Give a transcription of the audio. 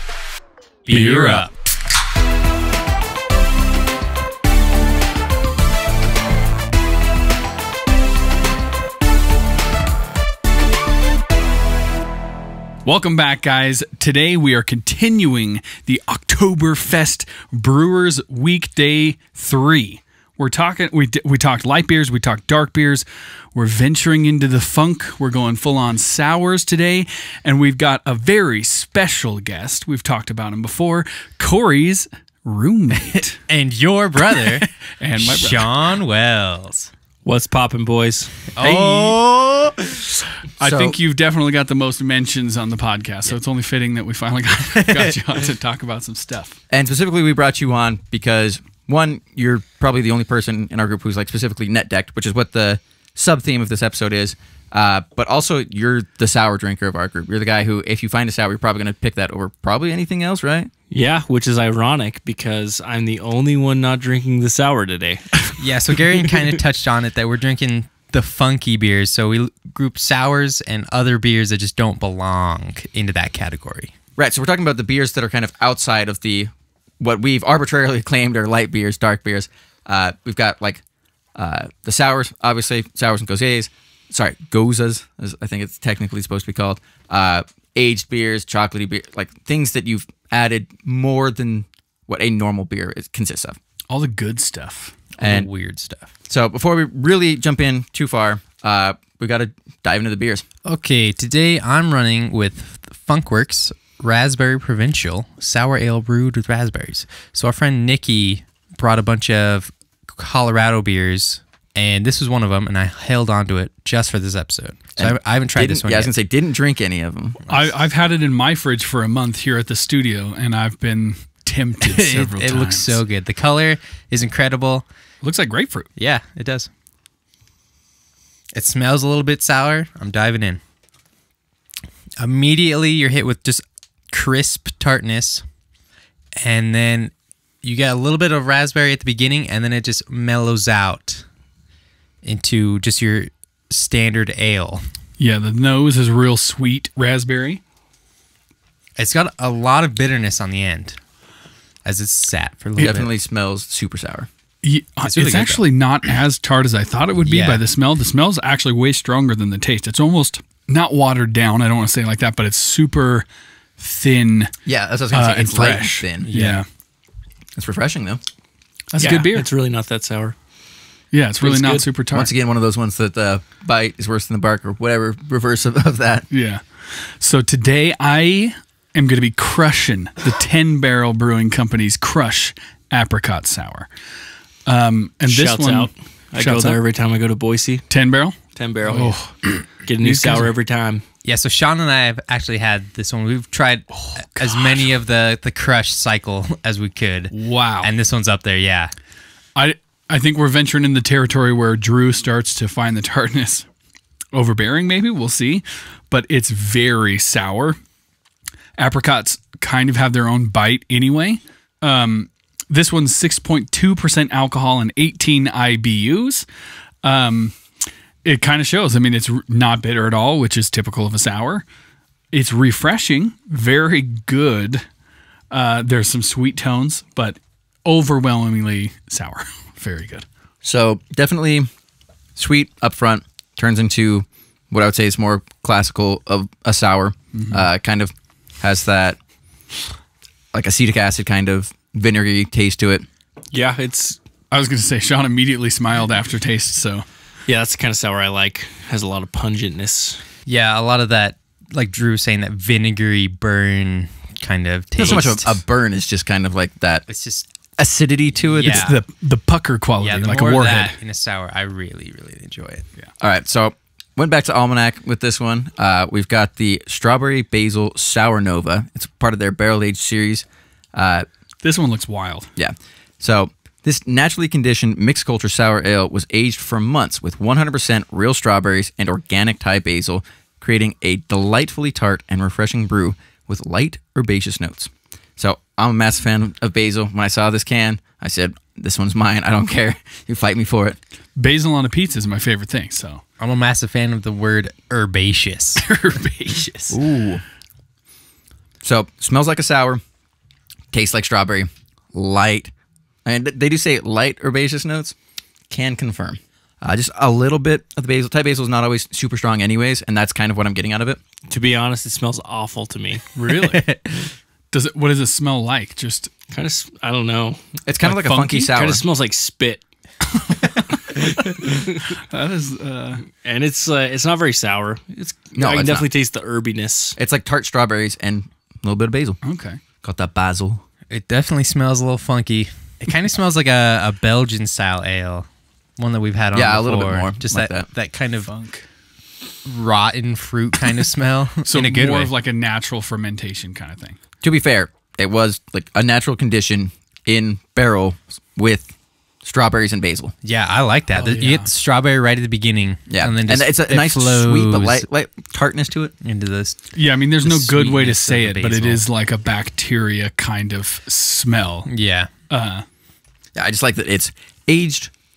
beer up. Welcome back, guys. Today we are continuing the Oktoberfest Brewers Weekday Three. We're talking. We we talked light beers. We talked dark beers. We're venturing into the funk. We're going full on sours today, and we've got a very special guest. We've talked about him before. Cory's roommate And your brother, and my brother. Shawn Wells. What's popping, boys? Oh, I So- think you've definitely got the most mentions on the podcast, so it's only fitting that we finally got, got you on to talk about some stuff. And specifically, we brought you on because one, you're probably the only person in our group who's like specifically net decked, which is what the sub theme of this episode is. Uh, but also, you're the sour drinker of our group. You're the guy who, if you find a sour, you're probably going to pick that over probably anything else, right? Yeah, which is ironic because I'm the only one not drinking the sour today. yeah. So Gary kind of touched on it that we're drinking the funky beers. So we group sours and other beers that just don't belong into that category. Right. So we're talking about the beers that are kind of outside of the what we've arbitrarily claimed are light beers, dark beers. Uh, we've got like uh, the sours, obviously sours and gozes. Sorry, gozas, as I think it's technically supposed to be called. Uh, aged beers, chocolatey beer, like things that you've added more than what a normal beer is, consists of. All the good stuff. And weird stuff. so before we really jump in too far, uh, we got to dive into the beers. Okay, today I'm running with Funkwerks Raspberry Provincial Sour Ale brewed with raspberries. So our friend Nikki brought a bunch of Colorado beers, and this was one of them, and I held on to it just for this episode. So I, I haven't tried this one yeah, I was gonna say didn't drink any of them. I, I've had it in my fridge for a month here at the studio, and I've been tempted it, several it times. It looks so good. The color is incredible. looks like grapefruit. Yeah, it does. It smells a little bit sour. I'm diving in. Immediately, you're hit with just crisp tartness, and then you get a little bit of raspberry at the beginning, and then it just mellows out into just your standard ale. Yeah, the nose is real sweet raspberry. It's got a lot of bitterness on the end as it's sat for a little Definitely smells super sour. Ye- It's uh, It's, really good, actually not as tart as I thought it would be Yeah. by the smell. The smell's actually way stronger than the taste. It's almost not watered down. I don't want to say it like that, but it's super thin Yeah, that's what I was gonna uh, say. and It's light and thin. Yeah, It's refreshing though. that's yeah, a good beer. It's really not that sour. yeah, it's really Tastes not good. super tart. Once again, one of those ones that the bite is worse than the bark or whatever reverse of, of that. Yeah. So today I am going to be crushing the 10 Barrel Brewing Company's Crush Apricot Sour. Um, and this Shouts one, out. I go Shouts there out. every time I go to Boise. 10 Barrel. 10 barrel. Oh, Get a new These sour are- every time. Yeah, so Shawn and I have actually had this one. We've tried as many of the the crush cycle as we could. wow. And this one's up there, yeah. I I think we're venturing in the territory where Drew starts to find the tartness overbearing. Maybe we'll see, but it's very sour. Apricots kind of have their own bite anyway. Um, this one's six point two percent alcohol and eighteen IBUs. Um, it kind of shows. I mean, it's not bitter at all, which is typical of a sour. It's refreshing, very good. Uh, there's some sweet tones, but overwhelmingly sour. Very good. So definitely sweet up front turns into what I would say is more classical of a sour. Uh, kind of has that like acetic acid kind of vinegary taste to it. Yeah, it's I was going to say Shawn immediately smiled after taste. So yeah, that's the kind of sour I like. Has a lot of pungentness. Yeah, a lot of that, like Drew was saying, that vinegary burn kind of taste. Not so much of a burn, is just kind of like that It's just acidity to it. Yeah. it's the the pucker quality, yeah, the like more a of warhead. that in a sour, I really, really enjoy it. Yeah. All right, so went back to Almanac with this one. Uh, we've got the strawberry basil sour nova. It's part of their barrel aged series. Uh, This one looks wild. Yeah. So this naturally conditioned mixed culture sour ale was aged for months with 100% real strawberries and organic Thai basil, creating a delightfully tart and refreshing brew with light herbaceous notes. So I'm a massive fan of basil. When I saw this can, I said, this one's mine. I don't care. You fight me for it. Basil on a pizza is my favorite thing. So I'm a massive fan of the word herbaceous. herbaceous. Ooh. So smells like a sour, tastes like strawberry, light, and they do say light herbaceous notes. Can confirm. Uh, just a little bit of the basil. Thai basil is not always super strong, anyways, and that's kind of what I'm getting out of it. To be honest, it smells awful to me. Really? does it? What does it smell like? Just Kind of, I don't know. It's kind Like of like a funky funky? sour. Kind of smells like spit, that is. Uh, and it's uh, it's not very sour. It's No, I can it's definitely not. taste the herbiness. It's like tart strawberries and a little bit of basil. okay. Got that basil. it definitely smells a little funky. It kind of smells like a, a Belgian style ale, one that we've had on Yeah, a little bit more Just like that, that. that kind of Funk. rotten fruit kind of smell. So in a good more way. of like a natural fermentation kind of thing. To be fair, it was like a natural condition in barrel with strawberries and basil. yeah, I like that. Oh, The- You get the strawberry right at the beginning. Yeah, and then and it's a it nice sweet but flows light, light tartness to it. into this. Yeah, I mean, there's The no good way to say it, but it is like a bacteria kind of smell. Yeah, Uh, Yeah, I just like that it's aged